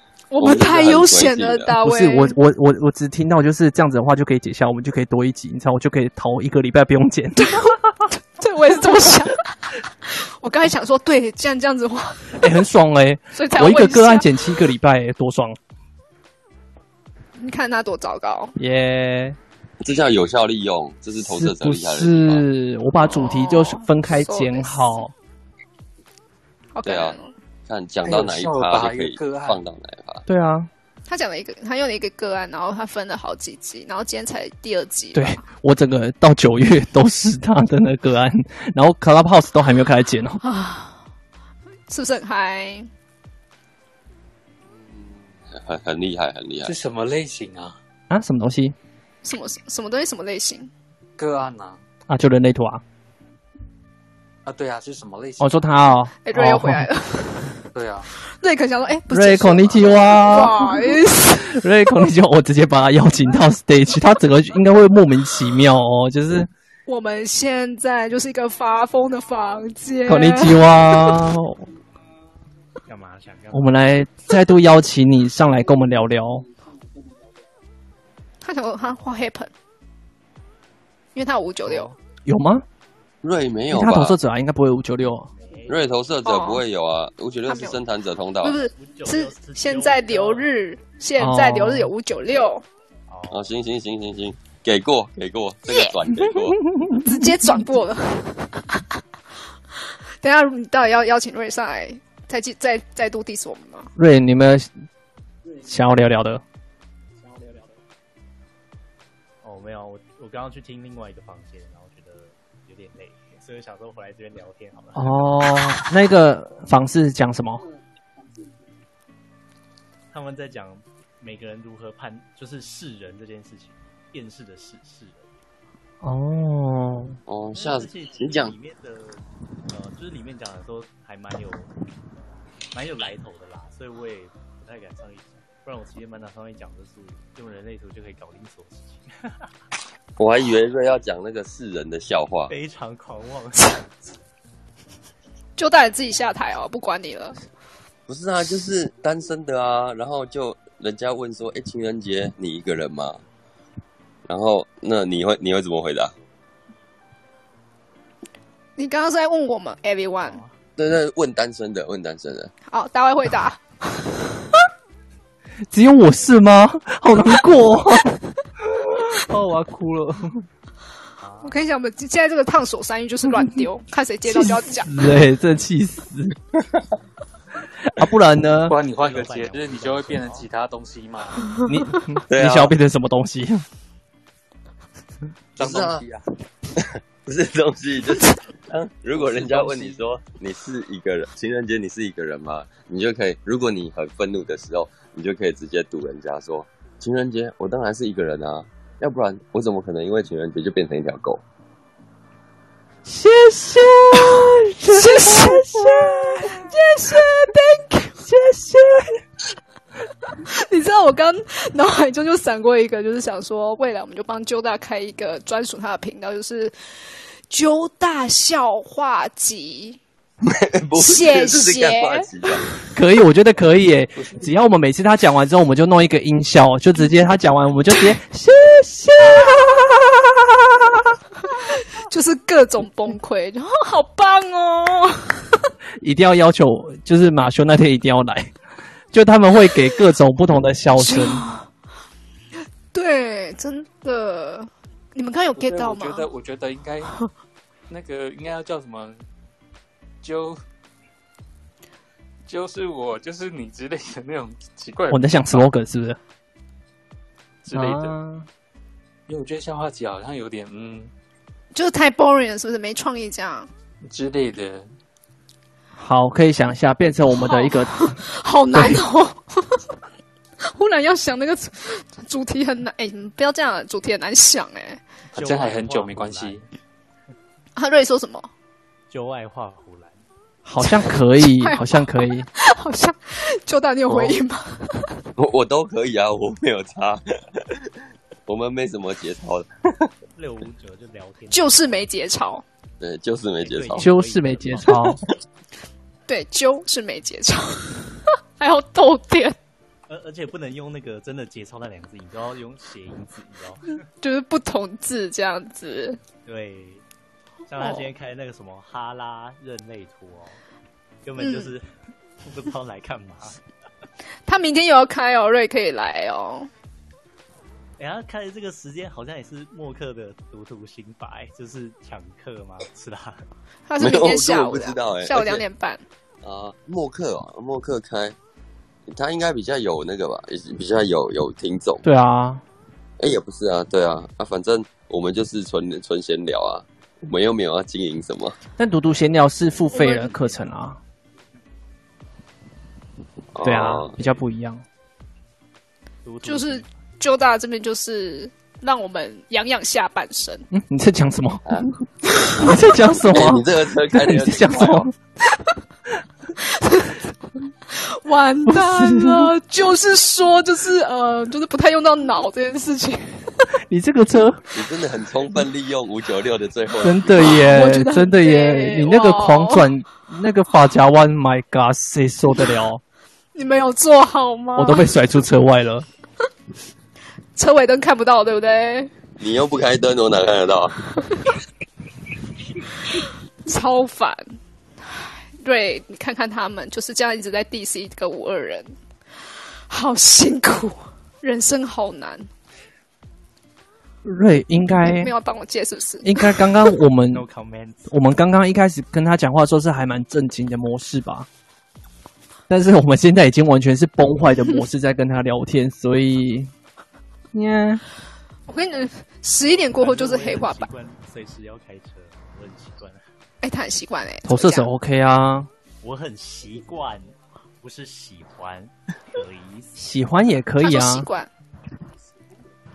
我我们们是太很悠随闲性了，的大不卫。是我我我我只听到就是这样子的话就可以解下，我们就可以多一集，你知道我就可以逃一个礼拜不用 剪。对，我也是这么想。我刚才想说，对，既然这样子的话，哎、很爽哎、所以才要我一问个个案下，减七个礼拜、欸，多爽你看他多糟糕。耶这叫有效利用，这是投射者不厉害的地方。是？我把主题就是分开哦剪好，好可对啊怜哦。看讲到哪一趴就可以放到哪一趴。对啊，他讲了一个，他用了一个个案，然后他分了好几集，然后今天才第二集。对我整个到九月都是他的那个案，然后 Clubhouse 都还没有开始剪哦，啊，是不是很嗨？很很厉害，很厉害是。什么类型啊？啊，什么东西什么什么东西，什么类型？个案啊？啊？就人类图啊？啊，对啊，是什么类型？我、哦、说他哦，哎、瑞又哦回来了。 对啊，瑞克想说，哎、不是瑞结束孔了尼吗基啊不哇，好意思，瑞孔尼基，我直接把他邀请到 stage，他整个应该会莫名其妙哦，就是我们现在就是一个发疯的房间。孔尼基哇，干嘛想干嘛？我们来再度邀请你上来跟我们聊聊。他想说他画 happen，因为他有五九六，有吗？瑞没有其他投吧？射者啊，应该不会五九六。瑞投射者不会有啊，五九六哦他没是有生产者通道不啊。是596不是，是现在留日，现在留日有五九六，哦，哦，行行行行行，给过给过，这个转给 过。直接转过了。等一下你到底要邀请瑞上来，再继再再度 diss 我们吗？瑞，你们想要聊聊的？哦，没有，我我刚刚去听另外一个房间，然后觉得有点累，所以想说回来这边聊天好了。哦，那个房是讲什么？他们在讲每个人如何判，就是世人这件事情，辨识的世世人。哦，哦，下次次你讲里面的呃，就是里面讲的都还蛮有蛮有来头的啦，所以我也不太敢上一讲，不然我直接满脑上一讲就是用人类图就可以搞定所有事情，我还以为瑞要讲那个世人的笑话， 非常狂妄。就带你自己下台哦，不管你了。不是啊，就是单身的啊，然后就人家问说，哎、情人节你一个人吗？然后那你会你会怎么回答？你刚刚是在问我们 everyone，对对，问单身的，问单身的，好，大卫回答。只有我是吗？好难过哦，哦我要哭了。我跟你讲，我们现在这个烫手山芋就是乱丢，看谁接到就要讲。 对，真的气 死。啊，不然呢不？然你换个节日，你就会变成其他东西嘛，你、对啊你想 要变成什么东西？脏东西啊。不是东西， 就是嗯，如果人家问你说你是一个人，情人节你是一个人吗？你就可以，如果你很愤怒的时候，你就可以直接堵人家说，情人节我当然是一个人啊，要不然我怎么可能因为情人节就变成一条狗？谢谢，谢谢，谢谢，Thank you，谢谢。 你知道我刚脑海中就闪过一个，就是想说未来我们就帮鸠大开一个专属他的频道，就是鸠大笑话集。 不是谢谢这是干话集吧可以，我觉得可以耶。只要我们每次他讲完之后，我们就弄一个音效，就直接他讲完，我们就直接谢谢。 就是各种崩溃，然后好棒哦！一定要要求，就是马修那天一定要来， 就他们会给各种不同的笑声。对，真的，你们刚刚有 get 到吗我？觉得，我觉得应该那个应该要叫什么？就就是我，就是你之类的那种奇怪我在想 slogan 是不是？之类的。啊因为我觉得笑话集好像有点嗯就是太 boring 了，是不是？没创意这样，之类的。好，可以想一下，变成我们的一个好难哦。 忽然要想那个主主题很难，哎、你们不要这样，主题很难想哎、反正还很久，没关系。阿瑞说什么？就爱画胡兰，好像可 以，好像可以。好像就大你有回应吗？我我都可以啊，我没有差， 我们没什么节操的，六五九就聊天，就是没节操，对，就是没节操对。就是没节操，对，就是没节操， 还要逗点，而而且不能用那个真的节操那两个字，你都要用谐音字，你知道？就是不同字这样子。对，像他哦今天开那个什么哈拉任类图哦，根嗯本就是、不知道来干嘛。他明天有要开哦，瑞可以来哦。哎、他开的这个时间好像也是默克的读图心法、哎就是抢课吗？是啦，他是明没有天下午我根本不知道的，欸哎下午而且两点嗯半。啊，默克哦，默克开，他应该比较有那个吧，也是比较有有听众。对啊，哎、也不是啊，对啊，啊，反正我们就是纯纯闲聊啊，我们又没有要经营什么。但读读闲聊是付费的课程啊，对啊哦，比较不一样。读图就是心法 j 大这边就是让我们养养下半身，嗯，你在讲什么？啊 你在讲什 哎、你么？这个车开的你有在点讲快什哦么？完蛋了！就是说，就是呃，就是不太用到脑这件事情，你这个车你真的很充分利用五九六的最后真的耶 我觉得，很真的耶累，你那个哇狂转那个发夹弯，My God，谁受得了？ 你们有做好吗？我都被甩出车外了。 车尾灯看不到，对不对？你又不开灯，我哪看得到？超烦。对你看看他们，就是这样一直在 diss 一个五二人，好辛苦，人生好难。瑞应该没有帮我借是不是？应该刚刚我 们 No comments。我们刚刚一开始跟他讲话的时候是还蛮正经的模式吧，但是我们现在已经完全是崩坏的模式在跟他聊天，所以，呀，我跟你讲，十一点过后就是黑化版。反正我也很习惯随时要开车，我很习惯，哎、他很习惯哎，投射怎者么 OK 啊，我很习惯，不是喜欢，可以喜欢也可讲以他说习啊，惯。